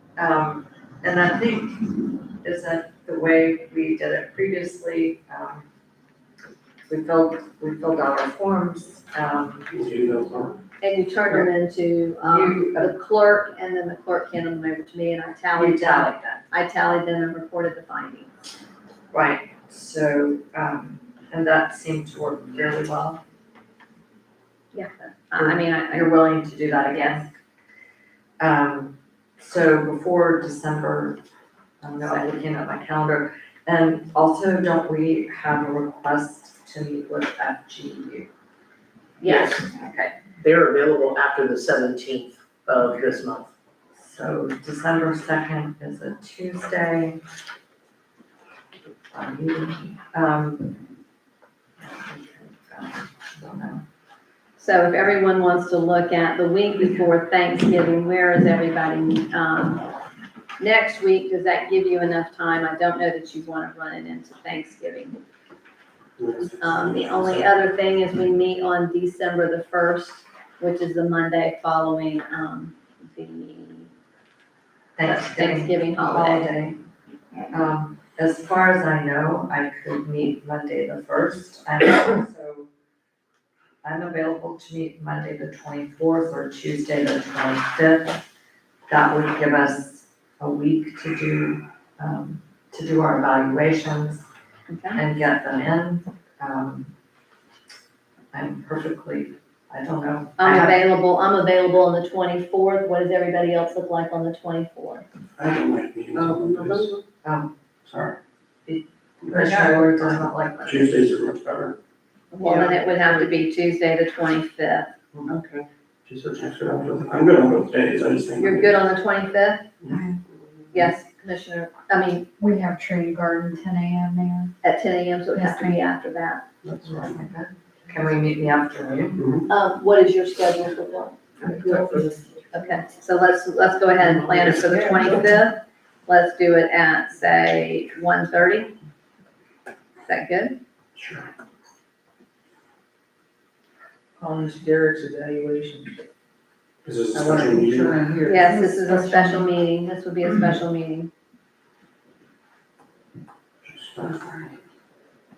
um, and I think, isn't the way we did it previously, um, we filled, we filled out our forms, um, And you turn them into, um, the clerk, and then the clerk handed them over to me, and I we tallied them. tallied that, I tallied them and reported the findings. right, so, um, and that seemed to work fairly well. Yeah. I I mean, I, I, You're willing to do that again? Um, so before December, I'm not looking at my calendar, and also don't we have a request to meet with FGU? yes, yes, Okay, they're available after the seventeenth of this month. so December second is a Tuesday. Um. so if everyone wants to look at the week before Thanksgiving, where is everybody? Um, next week, does that give you enough time? I don't know that you wanna run it into Thanksgiving. Um, the only other thing is we meet on December the first, which is the Monday following, um, the Thanksgiving Thanksgiving holiday. holiday. Um, as far as I know, I could meet Monday the first, and also I'm available to meet Monday the twenty-fourth or Tuesday the twenty-fifth. That would give us a week to do, um, to do our evaluations Okay. and get them in. Um, I'm perfectly, I don't know. I I'm have- available, I'm available on the twenty-fourth. What does everybody else look like on the twenty-fourth? I don't like meetings on Mondays, um, sorry. Commissioner Ward doesn't like that. Tuesdays are much better. Well, then it would have to be Tuesday, the twenty-fifth. Okay. Tuesdays are better. I'm good on both days, I just think. You're good on the twenty-fifth? Yes, Commissioner, I mean, We have Tree Garden ten AM there. at ten AM, so it has to be after that. That's Oh right. my God. Can we meet in the afternoon? Um, what is your schedule for that? Okay, so let's, let's go ahead and plan it for the twenty-fifth. Let's do it at, say, 1:30. Is that good? Sure. on this Derek's evaluation. Is this a I wanna special make meeting? sure I'm here. Yes, this is a special meeting. This would be a special meeting.